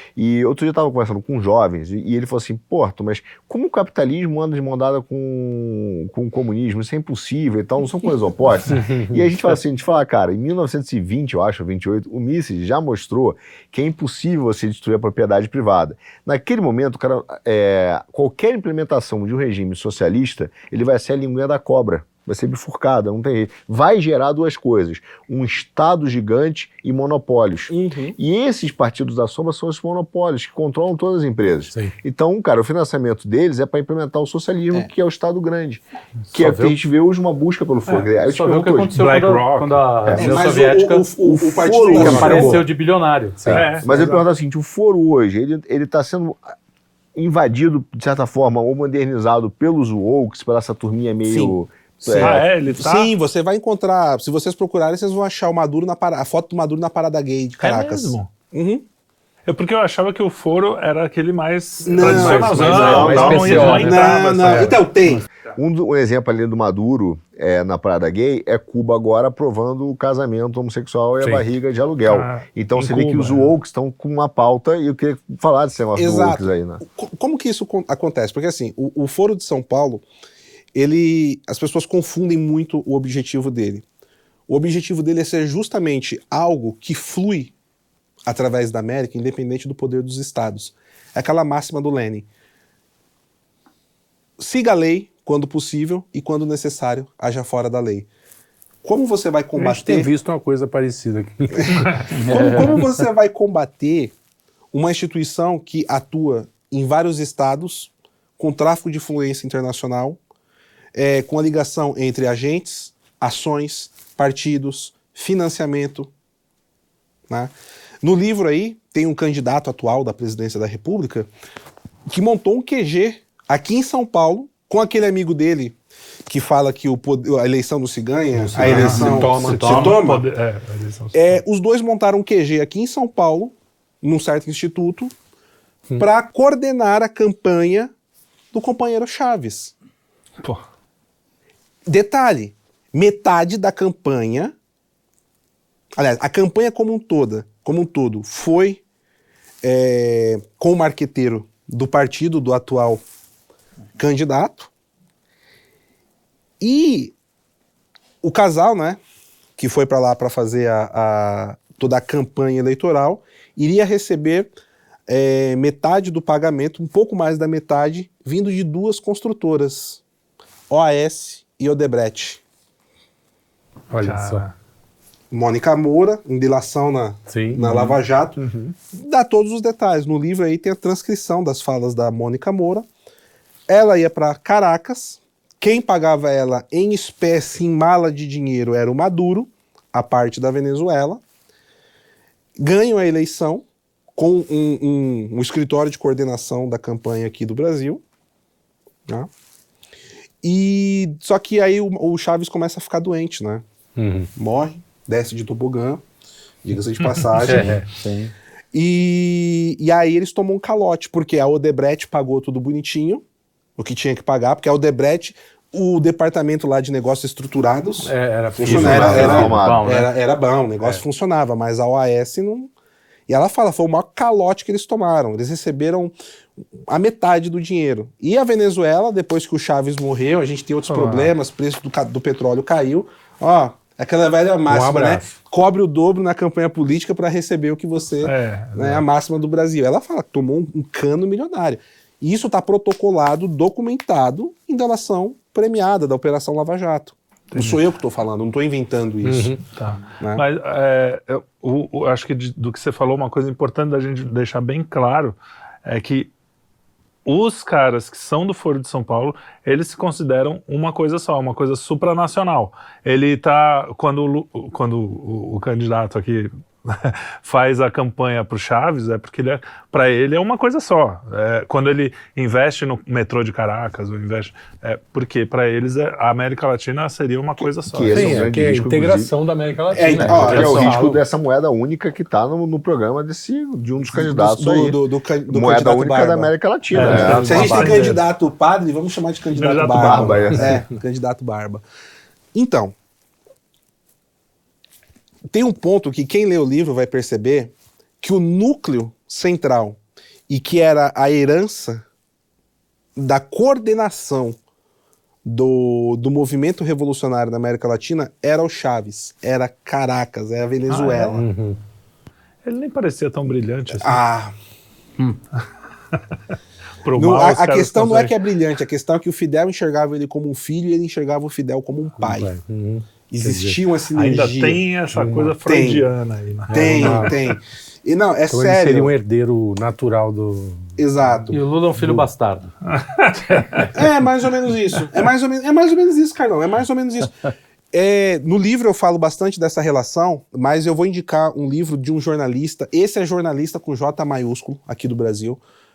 E outro dia eu estava conversando com jovens e, ele falou assim, Arthur, mas como o capitalismo anda de mão dada com, com o comunismo? Isso é impossível e tal, não são coisas opostas. e a gente fala assim, a gente fala, cara, em 1920, eu acho, 28, o Mises já mostrou que é impossível você destruir a propriedade privada. Naquele momento, cara, é, qualquer implementação de um regime socialista, ele vai ser a linguinha da cobra vai ser bifurcada, não tem jeito. Vai gerar duas coisas: um Estado gigante e monopólios. Uhum. E esses partidos da sombra são os monopólios que controlam todas as empresas. Sim. Então, cara, o financiamento deles é para implementar o socialismo, É. que é o Estado grande. Que Só é o que vê a o- gente vê hoje uma busca pelo fogo. Aí eu te Só vê o que pergunto hoje, aconteceu Black quando, Rock. quando a É, União o- Soviética o, o, foro apareceu de bilionário. É. Mas eu pergunto o seguinte: o foro hoje, ele, ele tá sendo invadido, de certa forma, ou modernizado pelos woke, pela essa turminha meio. Sim. É, Ah, é? Ele tá. Sim, você vai encontrar. Se vocês procurarem, vocês vão achar o Maduro na para- a foto do Maduro na parada gay de É Caracas. mesmo? Uhum. É porque eu achava que o foro era aquele mais Não, tradicionalzão, né? Não, não. Então, tem. Um, do- um exemplo ali do Maduro é, na parada gay é Cuba agora aprovando o casamento homossexual e Sim. a barriga de aluguel. Ah, então você vê que Cuba, os é. woke estão com uma pauta e eu queria falar desse negócio do Exato. aí, né? Co- Como que isso con- acontece? Porque assim, o, o Foro de São Paulo, ele, as pessoas confundem muito o objetivo dele. O objetivo dele é ser justamente algo que flui através da América, independente do poder dos estados. É aquela máxima do Lenin. Siga a lei quando possível e quando necessário, haja fora da lei. Como você vai A gente tem combater visto uma coisa parecida aqui. como, como você vai combater uma instituição que atua em vários estados com tráfico de influência internacional, é, com a ligação entre agentes, ações, partidos, financiamento? né? No livro aí tem um candidato atual da presidência da República que montou um QG aqui em São Paulo com aquele amigo dele que fala que o a eleição não se ganha, a eleição se toma. se Se toma, toma. pode- é, eleição se É, os dois montaram um QG aqui em São Paulo, num certo instituto, para coordenar a campanha do companheiro Chaves. toma. Pô, Detalhe: metade da campanha, aliás, a campanha como um toda, como um todo, foi é, com o marqueteiro do partido do atual candidato. E o casal, né, que foi para lá para fazer a, a- toda a campanha eleitoral, iria receber é, metade do pagamento, um pouco mais da metade, vindo de duas construtoras, OAS e Odebrecht. Olha cara. só. Mônica Moura, em delação na, Sim. na Lava Jato, dá todos os detalhes. No livro aí tem a transcrição das falas da Mônica Moura. Ela ia para Caracas, quem pagava ela em espécie, em mala de dinheiro, era o Maduro, a parte da Venezuela. Ganham a eleição com um, um- um escritório de coordenação da campanha aqui do Brasil. né? E só que aí o, o Chaves começa a ficar doente, né? Uhum. morre, desce de tobogã, diga-se de passagem. É. Sim. E, e aí eles tomam um calote, porque a Odebrecht pagou tudo bonitinho, o que tinha que pagar, porque a Odebrecht, o departamento lá de negócios estruturados, É, era Funcionava, era- era- era- bom, né? era, era bom, o negócio funcionava, mas a OAS não. E ela fala, foi o maior calote que eles tomaram. Eles receberam a metade do dinheiro. E a Venezuela, depois que o Chaves morreu, a gente tem outros Ah. problemas, o preço do, do petróleo caiu. Ó, aquela velha máxima, né? abraço. Cobre o dobro na campanha política para receber o que você. É, né, a máxima do Brasil. Ela fala que tomou um, um cano milionário. E isso está protocolado, documentado em delação premiada da Operação Lava Jato. Não sou eu que estou falando, não estou inventando isso. Tá. Né? Mas é, eu, o- o- acho que de- do que você falou, uma coisa importante da gente deixar bem claro é que os caras que são do Foro de São Paulo, eles se consideram uma coisa só, uma coisa supranacional. Ele tá quando quando o, o candidato aqui faz a campanha para o Chaves, é porque ele é, para ele é uma coisa só. É, quando ele investe no metrô de Caracas, ou investe, é, porque para eles é- a América Latina seria uma coisa só. que é um Sim, é grande que é a integração da América Latina. É, então, ó, é o risco dessa moeda única que está no, no programa desse, de um dos candidatos do, aí. do, do, do moeda candidato única Barba. da América Latina. É, né? Se a gente tem candidato padre, vamos chamar de candidato, Candidato Barba. Barba, é. É, candidato Barba. Então, tem um ponto que quem lê o livro vai perceber que o núcleo central e que era a herança da coordenação do, do movimento revolucionário na América Latina era o Chaves, era Caracas, era a Venezuela. Uhum. Ele nem parecia tão brilhante assim. Ah, Não, mal, a, a questão não é que é brilhante, a questão é que o Fidel enxergava ele como um filho e ele enxergava o Fidel como um pai. Uhum. Existia uma sinergia. Ainda tem essa coisa Tem. freudiana aí, né? Tem, Ah. tem. E não, é Então ele sério. seria um herdeiro natural do. Exato. E o Lula é um filho bastardo. É mais ou menos isso. É mais ou menos, é mais ou menos isso, Carlão. É mais ou menos isso. É, no livro eu falo bastante dessa relação, mas eu vou indicar um livro de um jornalista. Esse é jornalista com J maiúsculo aqui do Brasil.